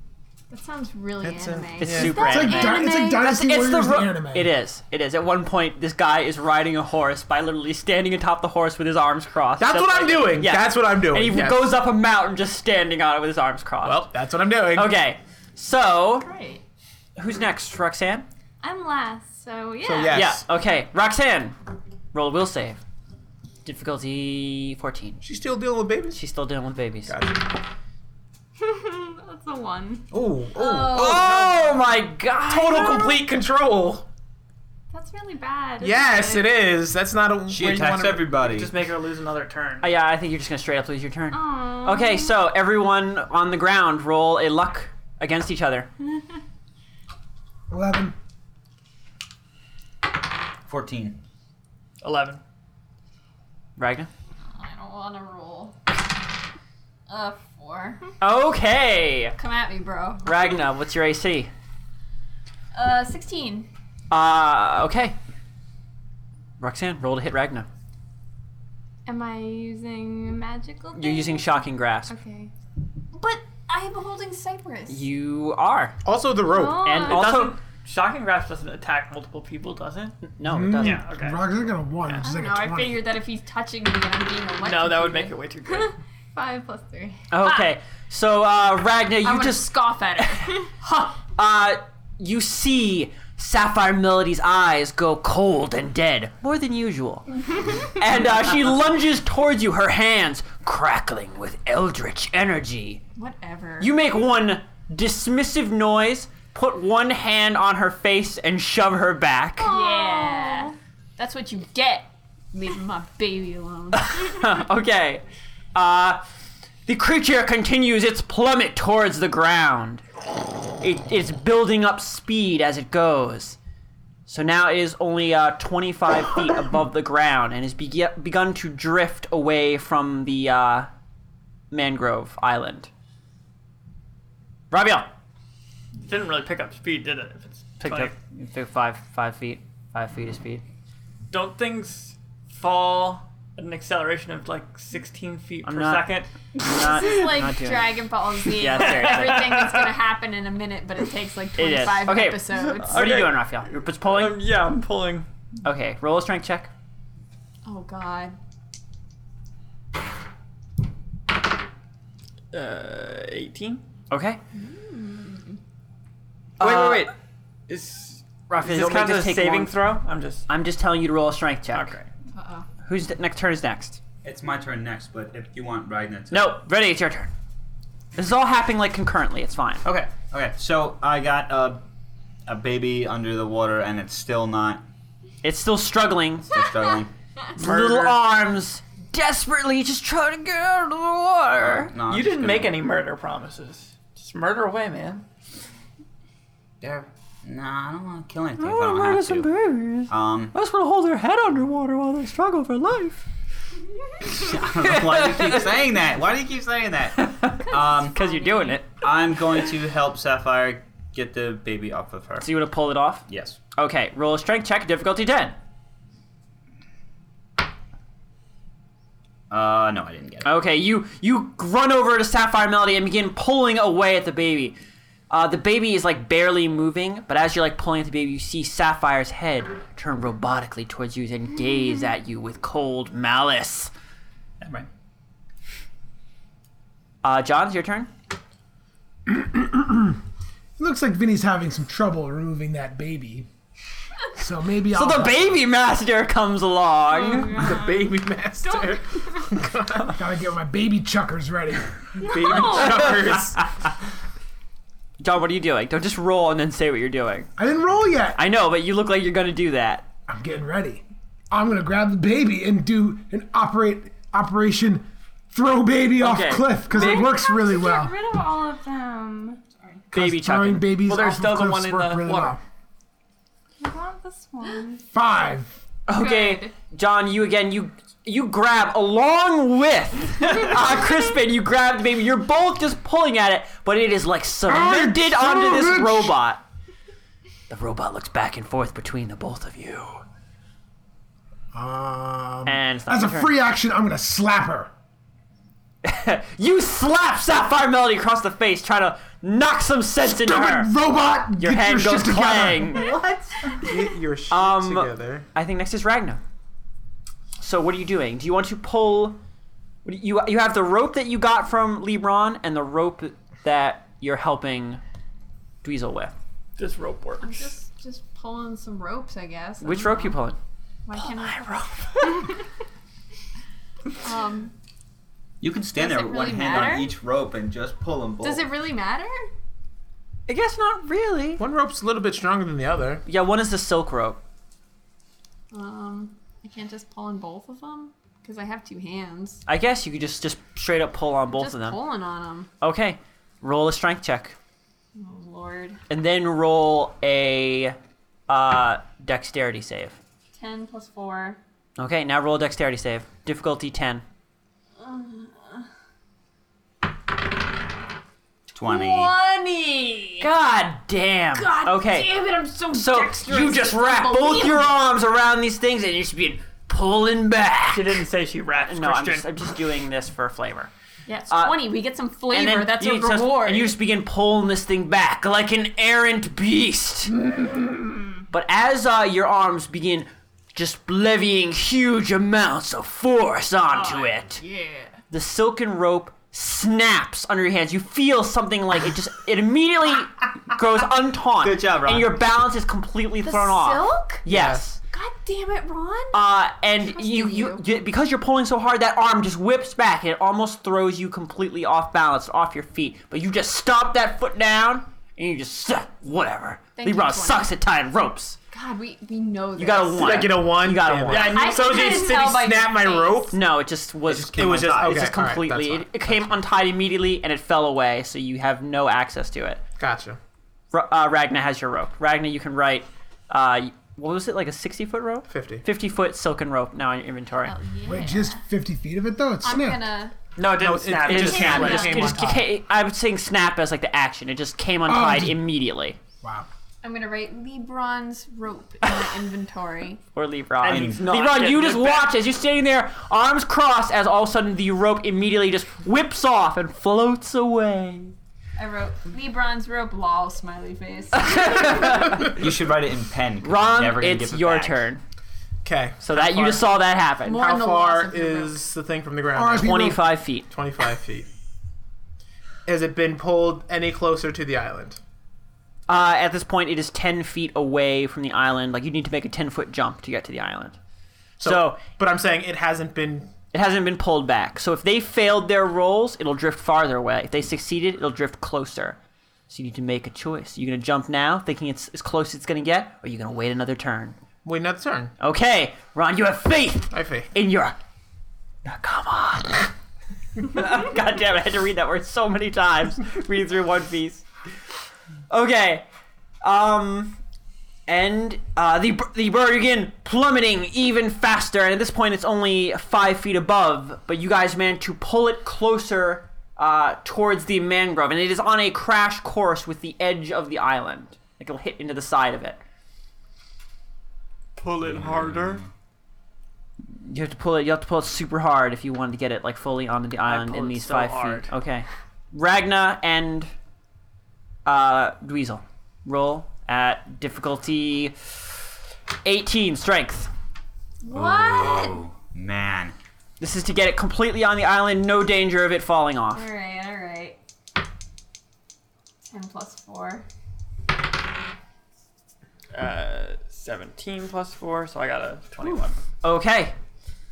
That sounds really It's a- anime. It's Yeah. super Is that anime. It's like, di- it's like Anime. Dynasty It's the Warriors ro- in anime. It is. It is. At one point, this guy is riding a horse by literally standing atop the horse with his arms crossed. That's Just what I'm like- doing. Yeah. That's what I'm doing. And he Yes. goes up a mountain just standing on it with his arms crossed. Well, that's what I'm doing. Okay. So, Great. who's next? Roxanne? I'm last, so yeah. So yeah. Yes. Oh, Yeah. Okay. Roxanne. Roll a will save. Difficulty 14. She's still dealing with babies. She's still dealing with babies. Gotcha. That's a one. Ooh, ooh. Oh my god. Total complete control. That's really bad. isn't Yes, it is. That's not a. She where you attacks wanna- everybody. Just make her lose another turn. Uh, yeah, I think you're just going to straight up lose your Oh. turn. Aw. Okay, so everyone on the ground roll a luck against each other. 11. 14. Eleven. Ragnar? I don't want to roll. Uh, four. Okay. Come at me, bro. Ragna, what's your AC? Uh, 16. Uh, okay. Roxanne, roll to hit Ragna. Am I using magical? You're thing? using Shocking Grasp. Okay. But I am holding Cypress. You are. Also, the Oh. rope. And Uh, Come on. also. doesn't- Shocking Grasp doesn't attack multiple people, does it? No, Oh, it doesn't. Yeah, okay. Rock's not gonna one. I She's don't like know. a I 20. figured that if he's touching me and I'm being electrocuted. No, that would make it way too good. five plus three. Okay. So, uh, Ragna, I'm you gonna just. scoff at it. Huh. Uh, you see Sapphire Melody's eyes go cold and dead, more than usual. and uh, she lunges towards you, her hands crackling with eldritch energy. Whatever. You make one dismissive noise, put one hand on her face, and shove her back. Yeah. That's what you get. Leaving my baby alone. okay. Uh, the creature continues its plummet towards the ground. It, it's building up speed as it goes. So now it is only uh, 25 feet above the ground and has bege- begun to drift away from the uh, mangrove island. Rabiel, It didn't really pick up speed, did it? If it's picked 20. up picked five five feet five feet of speed. Don't things fall at an acceleration of like 16 feet per not- second? Not, This is like not doing it. Dragon Ball Z. Yeah, seriously. Everything is gonna happen in a minute, but it takes like It is. 25 Okay. episodes. What are you Okay. doing, Raphael? You're just pulling. Um, yeah, I'm pulling. Okay, roll a strength check. Oh god. Uh, 18? Okay, wait, Uh, wait, wait. Is, Raphael, is this don't kind make of a this take saving long. throw? I'm just. I'm just telling you to roll a strength check. Okay. Uh oh. Who's next turn is next? It's my turn next, but if you want Ragnar to. No, ready. It's your turn. This is all happening like concurrently. It's fine. Okay, okay. So I got a, a baby under the water and it's still not It's still struggling. it's struggling. Its Little arms desperately just trying to get out of the water. No, I'm You just didn't gonna- make any murder promises. Just murder away, man. There. Nah, I don't want to kill anything. I Oh, don't I don't have to. babies. Um, I just want to hold their head underwater while they struggle for life. why do you keep saying that? Why do you keep saying that? Um, Because you're doing it. I'm going to help Sapphire get the baby off of her. So you want to pull it off? Yes. Okay, roll a strength check, difficulty 10. Uh, no, I didn't get it. Okay, you you run over to Sapphire Melody and begin pulling away at the baby. Uh, the baby is like barely moving, but as you're like pulling at the baby, you see Sapphire's head turn robotically towards you and gaze at you with cold malice. Right. Uh, John, it's your turn. It looks like Vinny's having some trouble removing that baby. So maybe So I'll. the baby master comes along. The baby master. Gotta get my baby chuckers ready. baby chuckers. John, what are you doing? Don't just roll and then say what you're doing. I didn't roll yet. I know, but you look like you're gonna do that. I'm getting ready. I'm gonna grab the baby and do an operate operation throw baby Okay. off cliff because it works really well. Get rid of all of them. Baby Throwing chucking. babies Well, there's off of still the cliffs one in work the really water. well. I want this one. Five. Okay, Good. John, you again. You you grab along with uh, Crispin. You grab the baby. You're both just pulling at it, but it is like cemented Ah, son onto of a this bitch. robot. The robot looks back and forth between the both of you, Um, and it's not as a Um, your turn. free action, I'm gonna slap her. you slap Sapphire Melody across the face, trying to knock some sense into her. Stupid robot! Your get head your goes shit together. clang. What? Get your shit Um, together. I think next is Ragnar. So what are you doing? Do you want to pull? You you have the rope that you got from Lebron and the rope that you're helping Dweezil with. This rope works. just just pulling some ropes, I guess. I Which don't rope you know. pulling? Oh, Why can't I? Um, You can stand Does there it with one really hand on matter? each rope and just pull them both. does it really matter? I guess not really. One rope's a little bit stronger than the other. Yeah, one is the silk rope. Um, I can't just pull in both of them because I have two hands. I guess you could just just straight up pull on both just of them. pulling on them. Okay, roll a strength check Oh lord. and then roll a uh, dexterity save. Ten plus four. Okay, now roll a dexterity save. Difficulty ten. Twenty. Twenty. God damn. God okay. damn it! I'm so So dexterous. you just wrap both your arms around these things and you should be pulling back. She didn't say she raps, No, I'm Christian. just, I'm just doing this for flavor. Yeah, it's uh, twenty. We get some And flavor. That's a you just, reward. and you just begin pulling this thing back like an errant beast. but as uh, your arms begin just levying huge amounts of force onto it, Oh, yeah. the silken rope snaps under your hands. You feel something like it just it immediately goes untaut. Good job, Ron. And your balance is completely thrown off. Silk? Yes. God damn it, Ron. Uh, and you, in you, you. you, because you're pulling so hard, that arm just whips back and it almost throws you completely off balance, off your feet. But you just stomp that foot down and you just, suck, whatever. Thank you, LeBron 20. sucks at tying ropes. God, we we know this. You got a one. Did I get a one? You got a Damn it. one. Yeah, I knew- I so couldn't did he tell by snap my your face. rope? No, it just was. came was just- untied. It's okay. just all right, completely. that's fine. it, it came untied immediately and it fell away, so you have no access to it. Gotcha. R- uh, Ragna has your rope. Ragna, you can write. Uh, what was it like a sixty foot rope? 50. Fifty foot silken rope now in your inventory. Oh, yeah. Wait, just 50 feet of it though? It's I'm snapped. gonna. no, it didn't No, it- snap. It It, just just came snapped. on It just, it top. just came, I was saying snap as like the action. It just came untied just- immediately. Wow. I'm gonna write Lebron's rope in my inventory. Or Lebron. And he's not Lebron, you getting just it back. watch as you're standing there, arms crossed, as all of a sudden the rope immediately just whips off and floats away. I wrote Lebron's rope. Lol. Smiley face. You should write it in pen. 'cause you're never Ron, gonna give it's it your back. turn. Okay. So that you just saw that happen. More How on the loss far of the rope. is the thing from the ground? RIP rope. 25 feet. 25 feet. Has it been pulled any closer to the island? Uh, at this point, it is 10 feet away from the island. Like, you need to make a 10 foot jump to get to the island. So, but I'm saying it hasn't been. it hasn't been pulled back. So, if they failed their rolls, it'll drift farther away. If they succeeded, it'll drift closer. So, you need to make a choice. you going to jump now, thinking it's as close as it's going to get, or you going to wait another turn? Wait, another turn. Okay, Ron, you have faith I faith. in your. Now, come on. God damn, I had to read that word so many times reading through One Piece. Okay. Um. And uh, the the bird again plummeting even faster, and at this point it's only five feet above. But you guys managed to pull it closer uh, towards the mangrove, and it is on a crash course with the edge of the island. Like it'll hit into the side of it. pull it harder. You have to pull it. You have to pull it super hard if you wanted to get it like fully onto the island pull in it these so five hard. feet. Okay, Ragna and uh, Dweezil, roll at difficulty eighteen strength. What? Oh man. This is to get it completely on the island, no danger of it falling off. All right, all right. Ten plus four. Uh, 17 plus 4, so I got a 21. Okay,